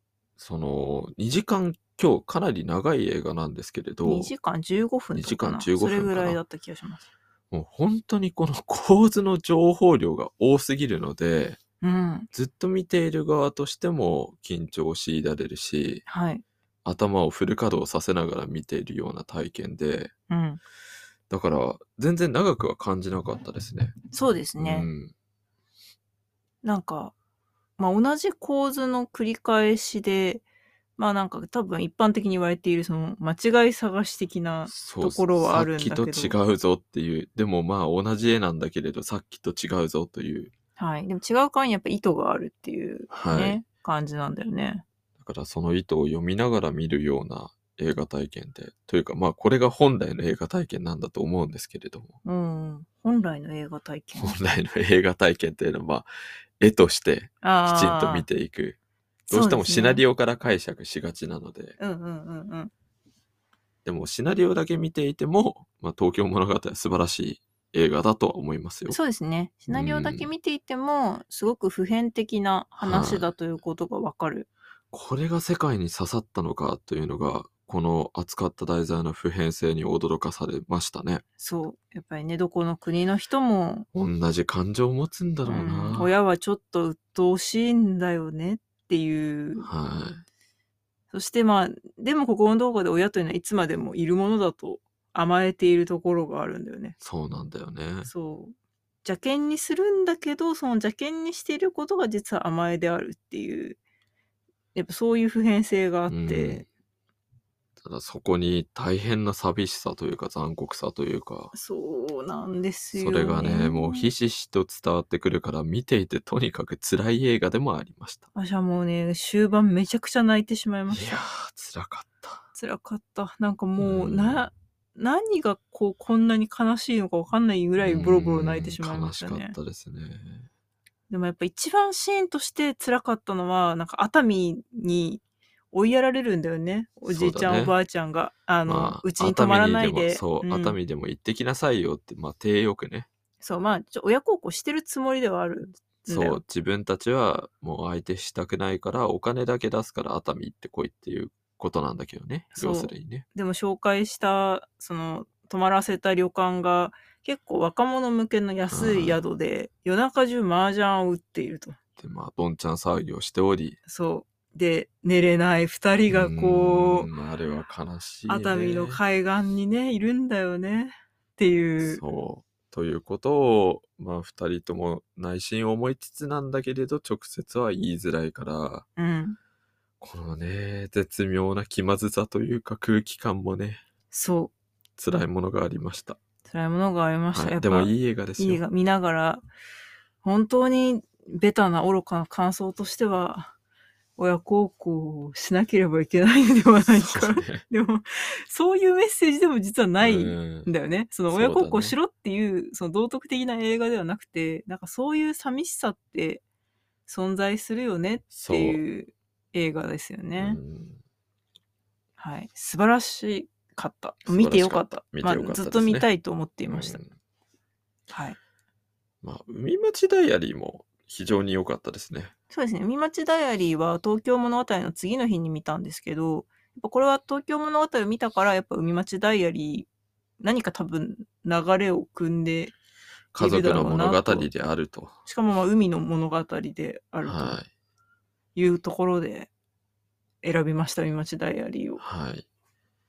その、2時間今日かなり長い映画なんですけれど、 2時間15分とかな2時間15分それぐからいだなった気がします。もう本当にこの 構図の情報量が多すぎるので、うん。ずっと見ている側としても緊張を強いられるし、はい。頭をフル稼働させながら見ているような体験で、うん。だから全然長くは感じなかったですね。そうですね。うん、なんか、まあ、同じ構図の繰り返しで、まあなんか多分一般的に言われているその間違い探し的な、そとうころはあるんだけどさっきと違うぞっていう、でもまあ同じ絵なんだけれどさっきと違うぞという。はい。でも違う間にやっぱ意図があるっていうはい。ね、感じなんだよね。だからその意図を読みながら見るような映画体験で、というかまあこれが本来の映画体験なんだと思うんですけれ ども。うん。本来の映画体験。本来の映画体験っていうのは、まあ、絵としてきあちんと見て。ていく。どうしてもシナリオ。オから解釈しがちなので、でうんうんうんうん。もシナリオだけ見ていても、まあ、東京物語は素晴らしい映画だとは思いますよ。そうですね。シナリオだけうん見ていても、すごく普遍的な話だということがわかる。これが世界に刺さったのかというのが、この扱った題材の普遍性に驚かされましたね。そう。やっぱりね、どこの国の人も、同じ感情を持つんだろううんな。親はちょっと鬱陶しいんだよねっていう。はい。そしてまあ、でもここの動画で親というのはいつまでもいるものだと甘えているところがあるんだよね。そうなんだよね。そう。邪険にするんだけど、その邪険にしていることが実は甘えであるっていうやっぱそういう普遍性があって、うんただそこに大変な寂しさというか残酷さというか、そうなんですよ、それがね、もうひしひしと伝わってくるから、見ていてとにかく辛い映画でもありました。私はもうね、終盤めちゃくちゃ泣いてしまいまいしやた。ー、辛かった。辛かった。なんかもう、うんな、何がこう、こんなに悲しいのかわかんないぐらいボロボロ泣いてしまいましたうん悲ねしか。ったですね。でもやっぱ一番シーンとして辛かったのは、なんか熱海に追いやられるんだよね。おじいちゃん、そうだねおばあちゃんが。あの、まあうちに泊まらないで。熱海にもそう、ん熱海でも行ってきなさいよって、まあ、低欲ね。そう、まあ、ちょ親孝行してるつもりではある。んそだよう、自分たちはもう相手したくないから、お金だけ出すから熱海行ってこいっていうことなんだけどね。そう要するにね。でも紹介した、その、泊まらせた旅館が、結構若者向けの安い宿で、夜中中麻雀を打っていると。で、まあ、どんちゃん騒ぎをしており、そう。で、寝れない二人がこうう、ーんあれは悲しい、ね。熱海の海岸にね、いるんだよね。っていう。そう。ということを、まあ、二人とも内心思いつつなんだけれど、直接は言いづらいから、うん。このね、絶妙な気まずさというか空気感もね、そ辛いものがありました。う。辛いものがありました。はやっぱい、でもいい映画ですよ。いいが見ながら、本当にベタな愚かな感想としては、親孝行をしなければいけないのではないそうか。ねでも、そういうメッセージでも実はないんうんだよね。そのそうだ親ね孝行しろっていう、その道徳的な映画ではなくて、なんかそういう寂しさって存在するよねっそうていう映画ですよね。うんはい。素晴らしかった。素晴見らしかったてよかった。見てよかったまであ、すねずっと見たいと思っていました。うんはい。まあ、海町ダイアリーも非常に良かったですね。そうですね。海町ダイアリーは東京物語の次の日に見たんですけど、やっぱこれは東京物語を見たから、やっぱ海町ダイアリー、何か多分流れを組んで、家族の物語であると。しかもまあ海の物語であるはとい。いうところで選びました、海町ダイアリーを。はい。